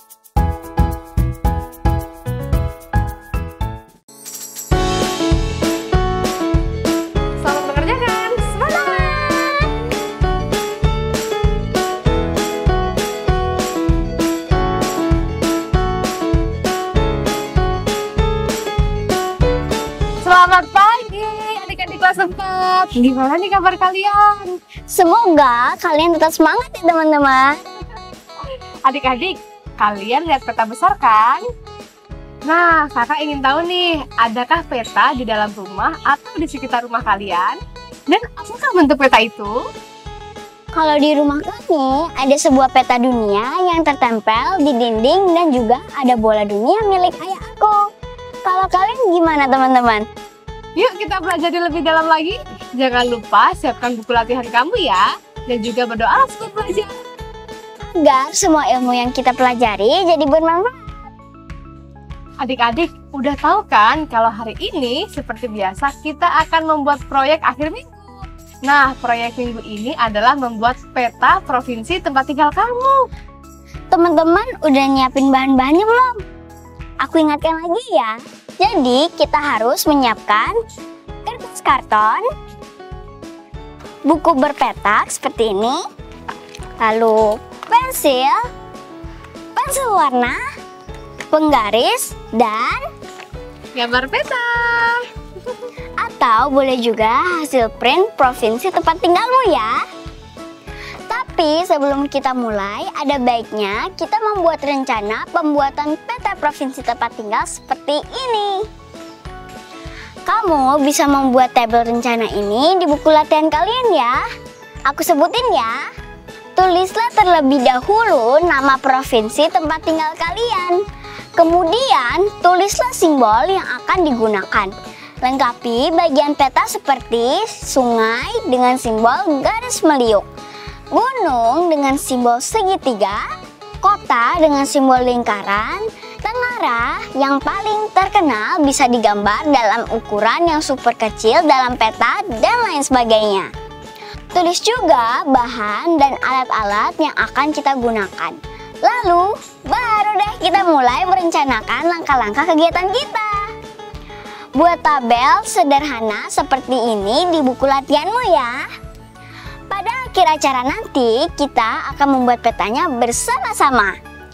Selamat pagi adik-adik kelas 4. Gimana nih kabar kalian? Semoga kalian tetap semangat ya teman-teman. Adik-adik, kalian lihat peta besar kan? Nah, kakak ingin tahu nih, adakah peta di dalam rumah atau di sekitar rumah kalian? Dan apakah bentuk peta itu? Kalau di rumah kami ada sebuah peta dunia yang tertempel di dinding dan juga ada bola dunia milik ayah aku. Kalau kalian gimana teman-teman? Yuk kita pelajari lebih dalam lagi. Jangan lupa siapkan buku latihan kamu ya. Dan juga berdoa sebelum belajar. Agar semua ilmu yang kita pelajari jadi bermanfaat. Adik-adik, udah tahu kan kalau hari ini seperti biasa kita akan membuat proyek akhir minggu. Nah, proyek minggu ini adalah membuat peta provinsi tempat tinggal kamu. Teman-teman udah nyiapin bahan-bahannya belum? Aku ingatkan lagi ya. Jadi kita harus menyiapkan kertas karton, buku berpetak seperti ini, lalu pensil, pensil warna, penggaris, dan Gambar peta. atau boleh juga hasil print provinsi tempat tinggalmu ya. Tapi sebelum kita mulai, ada baiknya kita membuat rencana pembuatan peta provinsi tempat tinggal seperti ini. Kamu bisa membuat tabel rencana ini di buku latihan kalian ya. Aku sebutin ya. Tulislah terlebih dahulu nama provinsi tempat tinggal kalian. Kemudian, tulislah simbol yang akan digunakan. Lengkapi bagian peta seperti sungai dengan simbol garis meliuk, gunung dengan simbol segitiga, kota dengan simbol lingkaran, tengara yang paling terkenal bisa digambar dalam ukuran yang super kecil dalam peta dan lain sebagainya. Tulis juga bahan dan alat-alat yang akan kita gunakan. Lalu, baru deh kita mulai merencanakan langkah-langkah kegiatan kita. Buat tabel sederhana seperti ini di buku latihanmu ya. Akhir acara nanti, kita akan membuat petanya bersama-sama.